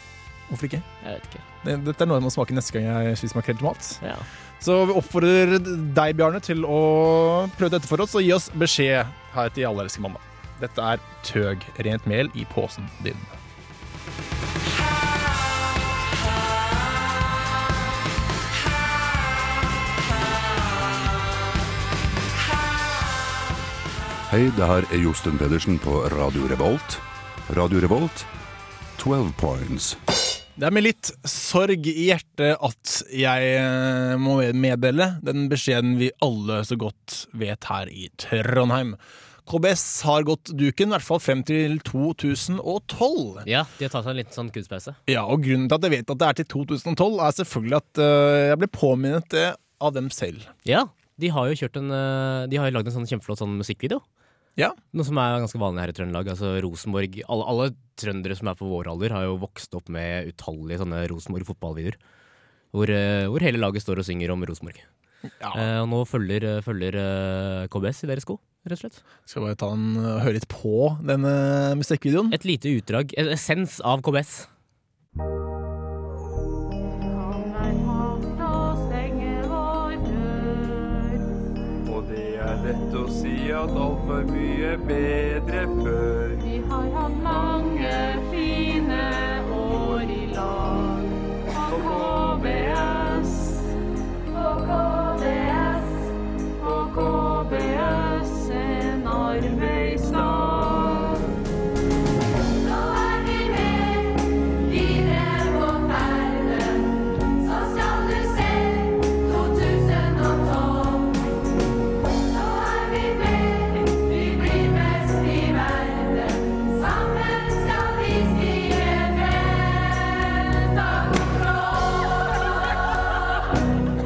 Hvorfor ikke? Jeg vet ikke. Det- Dette er noe jeg må smake neste gang jeg spiser makrell i tomat. Ja. Så vi oppfordrer deg, Bjarne, til å prøve dette for oss, og gi oss beskjed her til Alle elsker mamma. Dette er Tøg rent mel i posen din. Hei, det her er Josten Pedersen på Radio Revolt. Radio Revolt, 12 points. Det er med litt sorg i hjertet at jeg eh, må meddele den beskjeden vi alle så godt vet her i Trondheim. KBS har gått duken, i hvert fall frem til 2012. ja, de har tatt seg en liten sånn kunstpause. Ja, og grunnen til at jeg vet at det er til 2012, er selvfølgelig at øh, jeg ble påminnet det av dem selv. Ja, de har jo kjørt en eh, De har jo lagd en sånn kjempeflott sånn musikkvideo. Ja. Noe som er ganske vanlig her i Trøndelag. Altså Rosenborg Alle, alle trøndere som er på vår alder, har jo vokst opp med utallige sånne Rosenborg fotballvideoer. Hvor, eh, hvor hele laget står og synger om Rosenborg. Eh, og nå følger, følger eh, KBS i deres sko, rett og slett. Skal bare ta en, øh, høre litt på denne musikkvideoen. Et lite utdrag, en essens av KBS. Og det er lett å si at alt var mye bedre før. Vi har hatt mange fine år i lag. På KBS, på KBS, på KBS en arbeidsdag. Så er vi med videre på ferden. Så skal du se 2012. Så er vi med, vi blir best i verden. Sammen skal vi skrive